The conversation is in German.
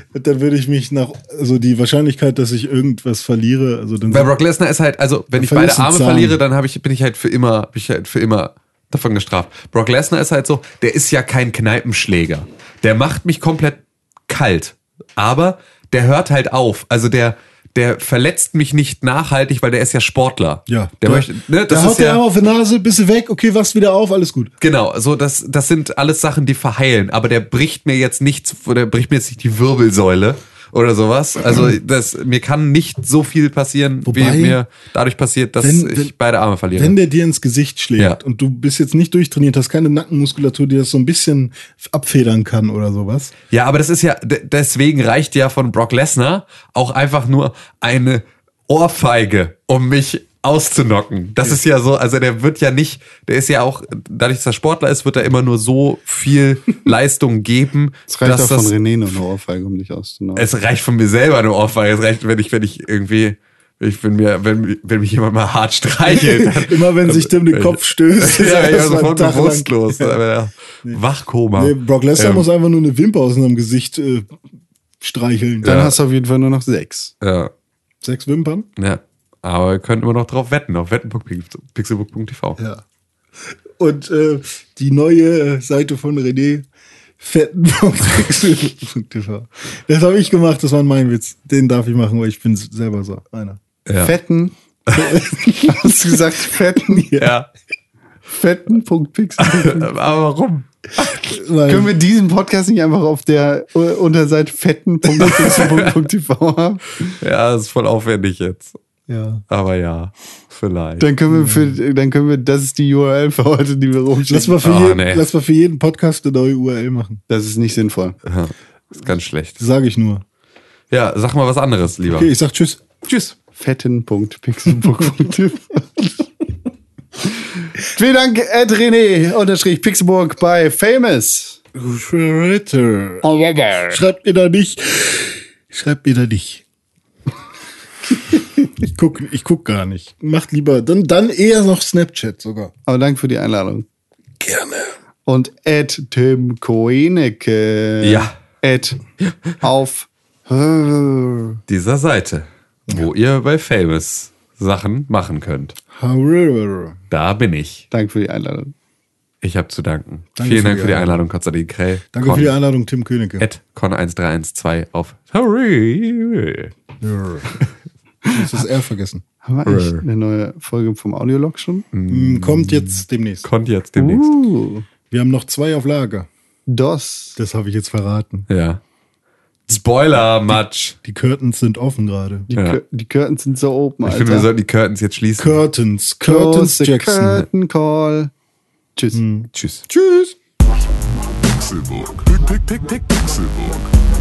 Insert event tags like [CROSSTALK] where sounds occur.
dann würde ich mich nach, also die Wahrscheinlichkeit, dass ich irgendwas verliere, also dann Bei Brock Lesnar ist halt, also wenn ich beide verlierst einen Arme Zahn. verliere, dann hab ich, bin ich halt für immer, bin ich halt für immer davon gestraft. Brock Lesnar ist halt so, der ist ja kein Kneipenschläger. Der macht mich komplett kalt. Aber der hört halt auf. Also der, der verletzt mich nicht nachhaltig, weil der ist ja Sportler. ja, Der möchte, ne, das da ist haut der ja, Arm auf die Nase, bist du weg, okay, wachst wieder auf, alles gut. Genau, so das, das sind alles Sachen, die verheilen, aber der bricht mir jetzt nichts, der bricht mir jetzt nicht die Wirbelsäule oder sowas. Also das, mir kann nicht so viel passieren, Wobei, wie mir dadurch passiert, dass wenn- wenn- ich beide Arme verliere. Wenn der dir ins Gesicht schlägt Ja. und du bist jetzt nicht durchtrainiert, hast keine Nackenmuskulatur, die das so ein bisschen abfedern kann oder sowas. ja, aber das ist ja, de- deswegen reicht ja von Brock Lesnar auch einfach nur eine Ohrfeige, um mich auszunocken. Das ist ja so, also der wird ja nicht, der ist ja auch, dadurch, dass er Sportler ist, wird er immer nur so viel Leistung geben, Das reicht auch dass von das René nur eine Ohrfeige, um dich auszunehmen. es reicht von mir selber eine Ohrfeige. Es reicht, wenn ich, wenn ich irgendwie, ich bin mir, wenn, wenn mich jemand mal hart [LAUGHS] streichelt. dann- [LAUGHS] Immer wenn sich Tim den ich- Kopf [LAUGHS] stößt, ja, [LAUGHS] ich war erstmal einen sofort Tag lang- bewusstlos. Ja. Wachkoma. Nee, Brock Lesnar Ähm, muss einfach nur eine Wimper aus seinem Gesicht äh, streicheln. Dann hast du auf jeden Fall nur noch sechs. Ja, Sechs Wimpern? ja. Aber ihr könnt immer noch drauf wetten, auf wetten.pixelbook.tv. Ja. Und äh, die neue Seite von René fetten.pixel.tv. [LAUGHS] Das habe ich gemacht, das war mein Witz. Den darf ich machen, weil ich bin selber so einer. Ja. [LAUGHS] Fetten. hast du gesagt, fetten? Ja. [LAUGHS] Fetten Punkt Pixel. Aber warum? Weil, Können wir diesen Podcast nicht einfach auf der äh, Unterseite fetten.pixel.tv haben? Ja, das ist voll aufwendig jetzt. ja. Aber ja, vielleicht. Dann können wir für, dann können wir, das ist die URL für heute, die wir lass, rumschicken. mal für Oh, jeden, nee. lass mal für jeden Podcast eine neue URL machen. Das ist nicht sinnvoll. Ja, ist ganz schlecht. Sage ich nur. Ja, sag mal was anderes lieber. Okay, ich sag Tschüss. Tschüss. fetten.pixelburg.tv. [LAUGHS] Vielen Dank, Ed René, unterstrich Pixelburg bei Famous. Schreibt mir da nicht. Schreibt mir da nicht. [LAUGHS] Ich guck, ich guck gar nicht. Macht lieber, dann, dann eher noch Snapchat sogar. Aber danke für die Einladung. Gerne. Und Ed Tim Koeneke. Ja. Ed auf. dieser Seite, wo ihr bei Famous Sachen machen könnt. However. Da bin ich. Danke für die Einladung. Ich habe zu danken. Danke Vielen für Dank die für die Einladung. Einladung, Konstantin Krell. Danke für die Einladung, Tim Königke. At con1312 auf Sorry. Brr. Ich muss das R vergessen. Haben wir eigentlich eine neue Folge vom Audiolog schon? Mm, Kommt jetzt demnächst. Kommt jetzt demnächst. Uh, Wir haben noch zwei auf Lager. DOS. Das habe ich jetzt verraten. Ja. Spoiler, Matsch. Uh. Die Curtains sind offen gerade. Die, Ja. Cur die Curtains sind so open, Ich Alter. finde, wir sollten die Curtains jetzt schließen. Curtains. Curtains Close the Jackson. Curtain Call. Tschüss. Tschüss. Tschüss. Pixelbook. Pick, pick, pick, pick, Pixelbook.